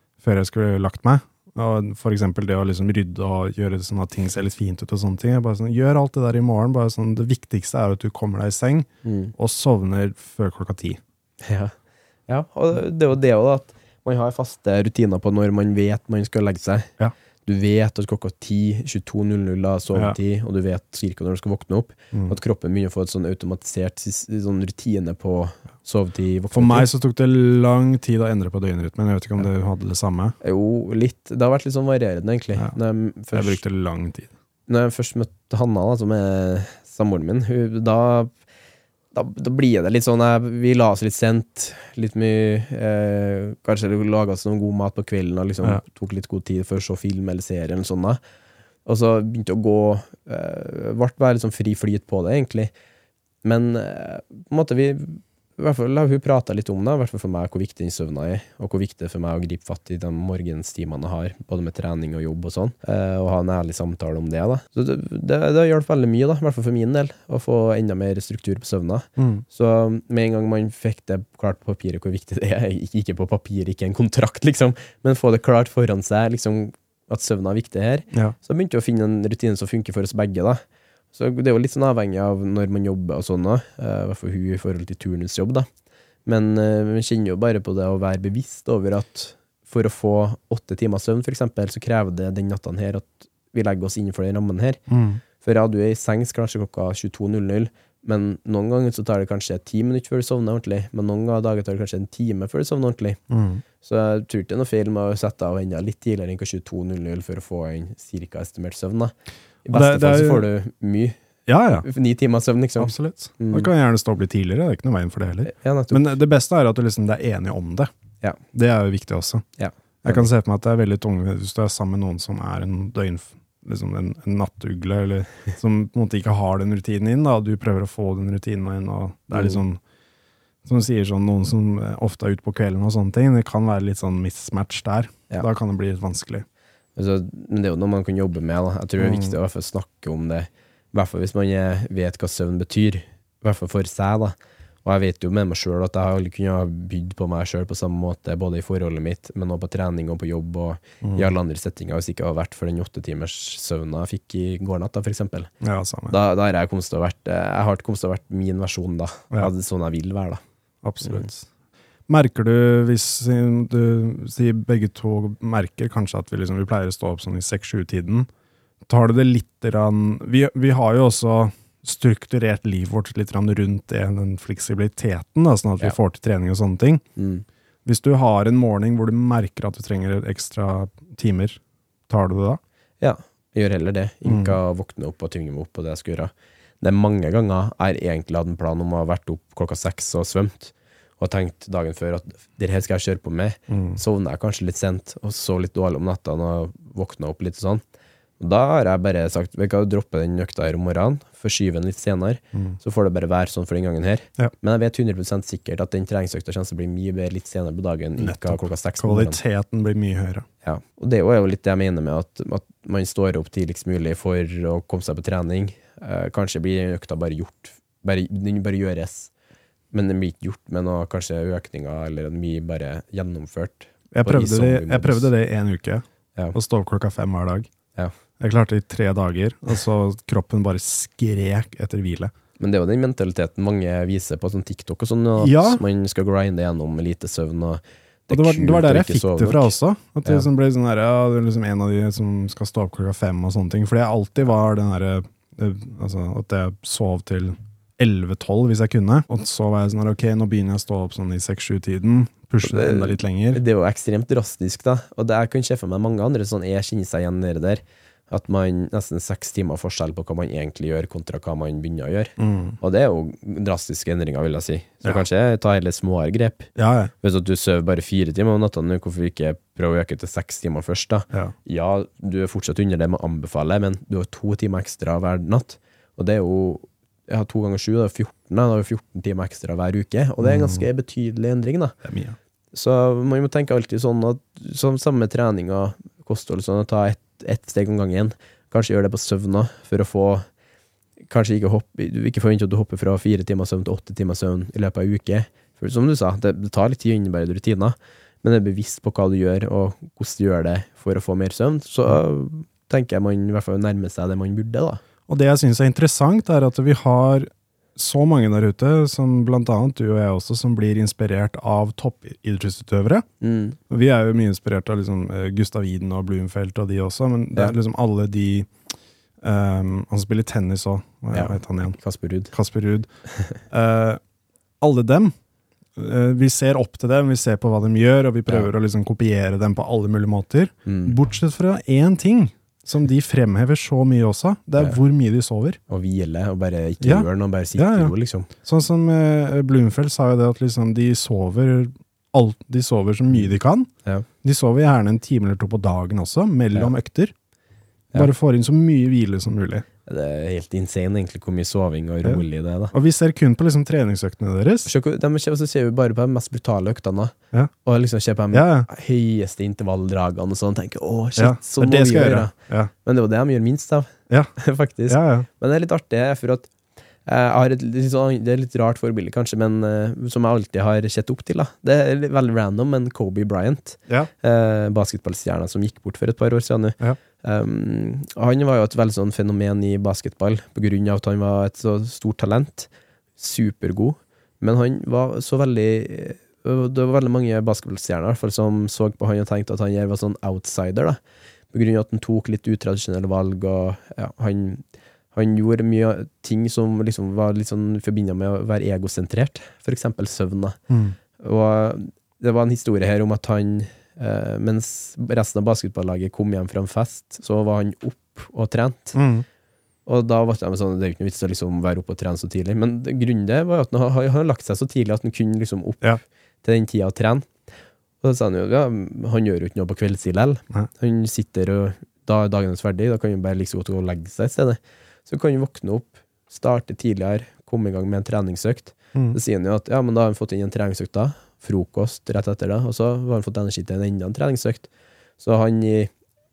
før jeg skulle lagt meg. Og for eksempel det å liksom rydde og gjøre sånn at ting ser litt fint ut og sånne ting. Bare sånn, Gjør alt det der i morgen. bare sånn, Det viktigste er jo at du kommer deg i seng og sovner før klokka ti. Ja. ja, og det er jo det òg, at man har faste rutiner på når man vet man skal legge seg. Ja. Du vet at klokka 10, 22.00 er sovetid, og du vet cirka når du skal våkne opp. Mm. At kroppen begynner å få et sånn automatisert sånn rutine på sovetid, våknetid. For meg så tok det lang tid å endre på døgnrytmen. Jeg vet ikke om du hadde det samme. Jo, litt. Det har vært litt sånn varierende, egentlig. Ja. Jeg Jeg brukte lang tid. når jeg først møtte Hanna, da, som er samboeren min, hun, da, da, da blir det litt sånn jeg, Vi la oss litt sent, litt mye eh, Kanskje laga oss noe god mat på kvelden og liksom Ja. tok litt god tid før så film eller serie eller sånn. Og så begynte å gå eh, Ble bare sånn fri flyt på det, egentlig. Men eh, på en måte vi i hvert fall hun prata litt om det, i hvert fall for meg, hvor viktig den søvna er, og hvor viktig det er for meg å gripe fatt i de morgenstimene jeg har, både med trening og jobb og sånn, eh, og ha en ærlig samtale om det. da. Så det, det, det hjulpet veldig mye, da, i hvert fall for min del, å få enda mer struktur på søvna. Så med en gang man fikk det klart på papiret hvor viktig det er, ikke ikke på papir, ikke en kontrakt, liksom, men få det klart foran seg, liksom, at søvna er viktig her, Ja. så begynte jeg å finne en rutine som funker for oss begge. da. Så det er jo litt sånn avhengig av når man jobber og sånn òg, i hvert fall hun i forhold til turnusjobb, da. Men uh, man kjenner jo bare på det å være bevisst over at for å få åtte timer søvn, for eksempel, så krever det den natten her at vi legger oss innenfor den rammen her. Mm. For ja, du er i sengs kanskje klokka 22.00, men noen ganger så tar det kanskje ti minutter før du sovner ordentlig, men noen dager tar det kanskje en time før du sovner ordentlig. Mm. Så jeg tror ikke det er noe feil med å sette av enda litt tidligere enn 22.00 for å få en cirka estimert søvn. da. I beste fall så får du mye. Ja, ja. Ni timer søvn, liksom. Absolutt. Mm. Da kan jeg gjerne stå opp litt tidligere. Det er ikke noe veien for det heller. Ja. Men det beste er at du liksom er enig om det. Ja. Det er jo viktig også. Ja. Jeg kan se for meg at det er veldig tungt hvis du er sammen med noen som er en døgn... Liksom en, en nattugle, eller som på en måte ikke har den rutinen inn, da, og du prøver å få den rutinen inn, og det er litt sånn Som du sier, sånn, noen som ofte er ute på kvelden og sånne ting, det kan være litt sånn mismatch der. Ja. Da kan det bli litt vanskelig. Altså, men det er jo noe man kan jobbe med. Da. Jeg tror det er Mm. viktig å fall snakke om det, i hvert fall hvis man vet hva søvn betyr. I hvert fall for seg, da. Og jeg vet jo med meg sjøl at jeg aldri kunne ha bydd på meg sjøl på samme måte, både i forholdet mitt, men også på trening og på jobb og Mm. i alle andre settinger, hvis det ikke hadde vært for den åtte timers søvna jeg fikk i går natt, da, for eksempel. Ja. Da, da har jeg kommet til å vært eh, Jeg har kommet til å vært min versjon, da. Ja. Sånn jeg vil være, da. Absolutt. Merker du, hvis du sier begge to merker kanskje at vi, liksom, vi pleier å stå opp sånn i seks-sju-tiden, tar du det litt rann, vi, vi har jo også strukturert livet vårt litt rann rundt det, den fleksibiliteten, da, sånn at vi Ja. får til trening og sånne ting. Mm. Hvis du har en morgen hvor du merker at du trenger ekstra timer, tar du det da? Ja, jeg gjør heller det. Mm. Ikke våkne opp og tvinge meg opp på det jeg skal gjøre. Det er mange ganger jeg egentlig hadde en plan om å ha vært opp klokka seks og svømt, og tenkt dagen før at det her skal jeg kjøre på med. Mm. Sovna jeg kanskje litt sent og så litt dårlig om nettene og våkna opp litt og sånn. Og da har jeg bare sagt vi kan droppe den økta her om morgenen, forskyve den litt senere, så får det bare være sånn for den gangen her. Mm. Ja. Men jeg vet 100 sikkert at den treningsøkta kommer til å bli mye bedre litt senere på dagen. Nettopp. klokka seks. Kvaliteten blir mye høyere. Ja, og det er jo litt det jeg mener med at, at man står opp tidligst mulig for å komme seg på trening. Eh, kanskje blir økta bare gjort, bare, den bare gjøres, men det blir ikke gjort med noe kanskje økninger, eller mye bare gjennomført. Jeg prøvde, det, jeg prøvde det i en uke, Ja. å stå opp klokka fem hver dag. Ja. Jeg klarte det i tre dager, og så kroppen bare skrek etter hvile. Men det er jo den mentaliteten mange viser på sånn TikTok og sånn, at Ja. man skal grinde gjennom lite søvn. Og Og det var, det var der jeg fikk det fra også. At det liksom ble sånn der, ja, det er liksom en av de som skal stå opp klokka fem og sånne ting. Fordi jeg alltid var den derre eh, altså, At jeg sov til 11-12 hvis jeg kunne. Og så var jeg sånn ok, nå begynner jeg å stå opp sånn i 6-7-tiden. Pushe det enda litt lenger. Det er jo ekstremt drastisk, da. Og det jeg kan se for meg mange andre sånn jeg kjenner seg igjen nede der. At man nesten seks timer forskjell på hva man egentlig gjør, kontra hva man begynner å gjøre. Mm. Og det er jo drastiske endringer, vil jeg si. Så Ja. kanskje ta heller småere grep. Ja, ja. Hvis du sover bare fire timer om natta hvorfor ikke prøve å øke til seks timer først, da? ja. Ja, du er fortsatt under det med å anbefale, men du har to timer ekstra hver natt. Og det er jo jeg har to ganger sju, det er 14, da. Har 14 timer ekstra hver uke. Og det er en ganske betydelig endring, da. Det er mye. Så man må tenke alltid sånn at som samme og kosthold, sånn at ta ett et steg om gangen. Kanskje gjøre det på søvna, for å få Kanskje ikke hoppe ikke forvente at du hopper fra fire timer søvn til åtte timer søvn i løpet av ei uke. For som du sa, det, det tar litt tid å innebære rutiner, men er bevisst på hva du gjør, og hvordan du gjør det for å få mer søvn, så tenker jeg man i hvert fall nærmer seg det man burde, da. Og det jeg syns er interessant, er at vi har så mange der ute, som blant annet du og jeg også, som blir inspirert av toppidrettsutøvere. Mm. Vi er jo mye inspirert av liksom, eh, Gustav Iden og Blumfeldt og de også, men det Ja. er liksom alle de Um, Han spiller tennis òg, hva Ja. han igjen? Kasper Ruud. Kasper Ruud. uh, alle dem. Uh, vi ser opp til dem, vi ser på hva de gjør, og vi prøver å liksom kopiere dem på alle mulige måter. Mm. Bortsett fra én ting som de fremhever så mye også. Det er Ja. hvor mye de sover. Og hvile, og bare ikke Ja. gjøre noe, bare sitte Ja, ja. ro, liksom. Sånn som eh, Blumfeldt sa jo det at liksom de sover alt, De sover så mye de kan. Ja. De sover gjerne en time eller to på dagen også, mellom økter. Bare får inn så mye hvile som mulig. Det er helt insane, egentlig, hvor mye soving og rolig det er, da. Og vi ser kun på liksom treningsøktene deres. De ser, så ser vi bare på de mest brutale øktene. Ja. og liksom ser på de Ja, ja. høyeste intervalldragene og sånn, tenker å, shit, sånn må vi gjøre. gjøre. Ja. Men det er jo det de gjør minst av, Ja. faktisk. Ja, ja. Men det er litt artig, for at eh, et sånn, det er litt rart forbilde, kanskje, men eh, som jeg alltid har sett opp til. da. Det er veldig random, men Kobe Bryant, Ja. eh, basketballstjerna som gikk bort for et par år siden Ja. Um, han var jo et veldig sånn fenomen i basketball, på grunn av at han var et så stort talent. Supergod. Men han var så veldig eh, Det var veldig mange basketballstjerner som så på han og tenkte at han her var sånn outsider, da. På grunn av at han tok litt utradisjonelle valg, og ja, han, han gjorde mye ting som liksom var litt sånn forbinda med å være egosentrert, for eksempel søvn. Mm. Og det var en historie her om at han, eh, mens resten av basketballaget kom hjem fra en fest, så var han opp og trent. Mm. Og da var det sånn, det er jo ikke noe vits å liksom være oppe og trene så tidlig. Men grunnen det var at han har, lagt seg så tidlig at han kunne liksom opp Ja. til den tida og trene. Og så sa han jo ja, han gjør jo ikke noe på kveldstid likevel. Han sitter og da er dagen hans ferdig, da kan han bare like så godt gå og legge seg i stedet. Så kan han våkne opp, starte tidligere, komme i gang med en treningsøkt. Mm. Så sier han jo at ja, men da har han fått inn en treningsøkt da, frokost rett etter det, og så har han fått energi til en enda en treningsøkt. Så han,